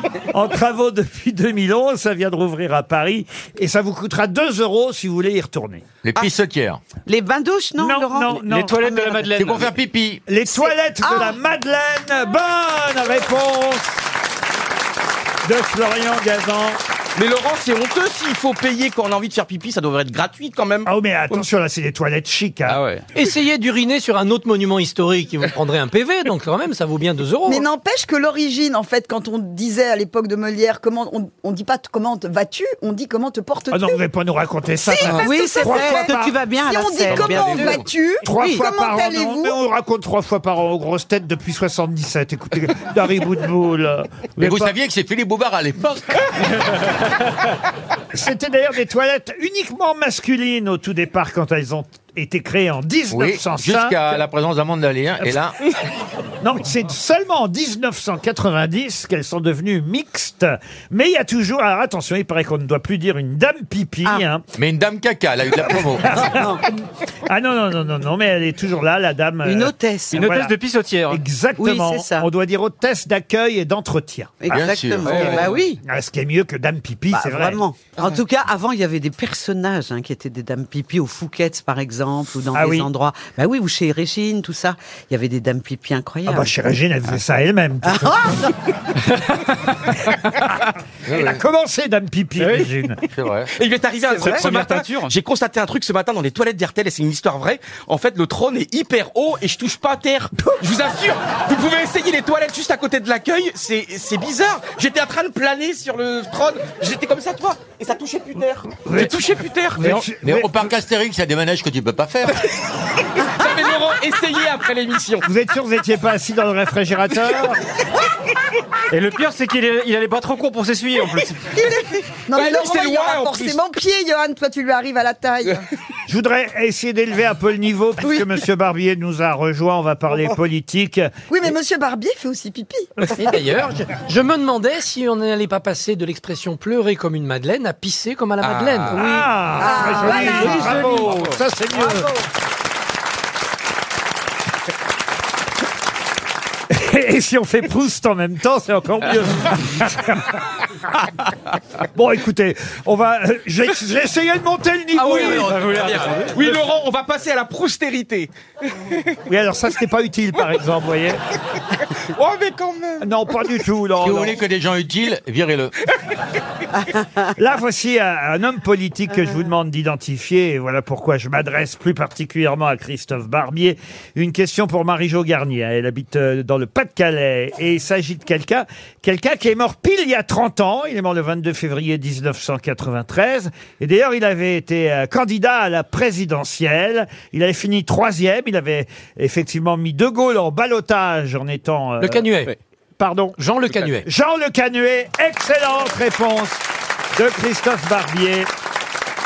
en travaux depuis 2011, ça vient de rouvrir à Paris et ça vous coûtera 2 euros si vous voulez y retourner. Les pissotières. Les bains douches, non, Ah, Non, Laurent non, non. Les toilettes de la C'est Madeleine pour faire pipi. Les toilettes de la Madeleine, bonne réponse de Florian Gazan. Mais Laurent, c'est honteux. S'il faut payer quand on a envie de faire pipi, ça devrait être gratuit quand même. Ah oui, mais attention, là, c'est des toilettes chic. hein. Ah ouais. Essayez d'uriner sur un autre monument historique et vous prendrez un PV, donc quand même, ça vaut bien Oh. 2 euros. Mais n'empêche que l'origine, en fait, quand on disait à l'époque de Molière, comment on, on dit pas t- comment te vas-tu, on dit comment te portes-tu. Ah non, vous ne pas nous raconter ça. quand même. Oui, c'est Trois vrai fois par- que tu vas bien à si la on dit selle. comment vas-tu, Trois fois comment par an. non, allez-vous mais on raconte trois fois par an aux grosses têtes depuis 77. Écoutez, Dari Boudboul. Mais vous saviez que c'est Philippe Bouvard à l'époque C'était d'ailleurs des toilettes uniquement masculines au tout départ quand elles ont été créées en Oui, 1905. jusqu'à la présence d'un Mandalien. Et là, Non, c'est seulement en 1990 qu'elles sont devenues mixtes. Mais il y a toujours... Alors attention, il paraît qu'on ne doit plus dire une dame pipi. hein. Ah, mais une dame caca, elle a eu de la promo. non, non, non, non, non, mais elle est toujours là, la dame. Une euh, hôtesse. Une Voilà. hôtesse de pissotière. Exactement. Oui, c'est ça. On doit dire hôtesse d'accueil et d'entretien. Bien sûr. Exactement. Eh Bah oui. Ah, Ce qui est mieux que dame pipi, Bah, c'est vrai. vraiment. En tout cas, avant, il y avait des personnages hein, qui étaient des dames pipi au Fouquet's, par exemple, ou dans Ah des oui. endroits. Bah oui, ou chez Régine, tout ça. Il y avait des dames pipi Ah incroyables. Ah, bah, chez Régine, elle faisait ça elle-même. elle a commencé, dame pipi, Eh Régine. C'est vrai. Et il m'est arrivé un truc ce première matin. teinture. J'ai constaté un truc ce matin dans les toilettes d'RTL et c'est une histoire vraie. En fait, le trône est hyper haut et je touche pas à terre. Je vous assure. Vous pouvez essayer les toilettes juste à côté de l'accueil. C'est, c'est bizarre. J'étais en train de planer sur le trône. J'étais comme ça, toi. Et ça touchait plus terre. J'ai touché plus terre. Mais, Mais mais- au parc Astérix, il y a des manèges que tu peux pas faire. J'avais Laurent essayez après l'émission. vous êtes sûr que vous n'étiez pas assis dans le réfrigérateur Et le pire, c'est qu'il est- il allait pas trop court pour s'essuyer en plus. Non, Bah non, mais Laurent, c'est il loin, aura en forcément pied, Johan, toi tu lui arrives à la taille. Je voudrais essayer d'élever un peu le niveau, puisque Monsieur Barbier nous a rejoint. On va parler politique. Oui, mais Monsieur Barbier fait aussi pipi. Et d'ailleurs, je, je me demandais si on n'allait pas passer de l'expression pleurer comme une madeleine à pisser comme à la madeleine. Ah, très joli, bravo, ça c'est mieux. Et si on fait Proust en même temps, c'est encore mieux. bon, écoutez, on va. euh, J'ai j'ai essayé de monter le niveau. Ah Ah oui, oui, Oui, Laurent, on va passer à la proustérité. Oui, alors ça, c'était pas utile, par exemple, vous voyez. Oh, mais quand même. Non, pas du tout. Non, Si vous non. voulez que des gens utiles, virez-le. Là, voici un, un homme politique que je vous demande d'identifier. Et voilà pourquoi je m'adresse plus particulièrement à Christophe Barbier. Une question pour Marie-Jo Garnier. Elle habite euh, dans le Pas-de-Calais. Et il s'agit de quelqu'un, quelqu'un qui est mort pile il y a 30 ans. Il est mort le 22 février 1993. Et d'ailleurs, il avait été euh, candidat à la présidentielle. Il avait fini troisième. Il avait effectivement mis De Gaulle en balotage en étant... euh, Le Canuet. Pardon. Jean Le Canuet. Jean Le Canuet, excellente réponse de Christophe Barbier.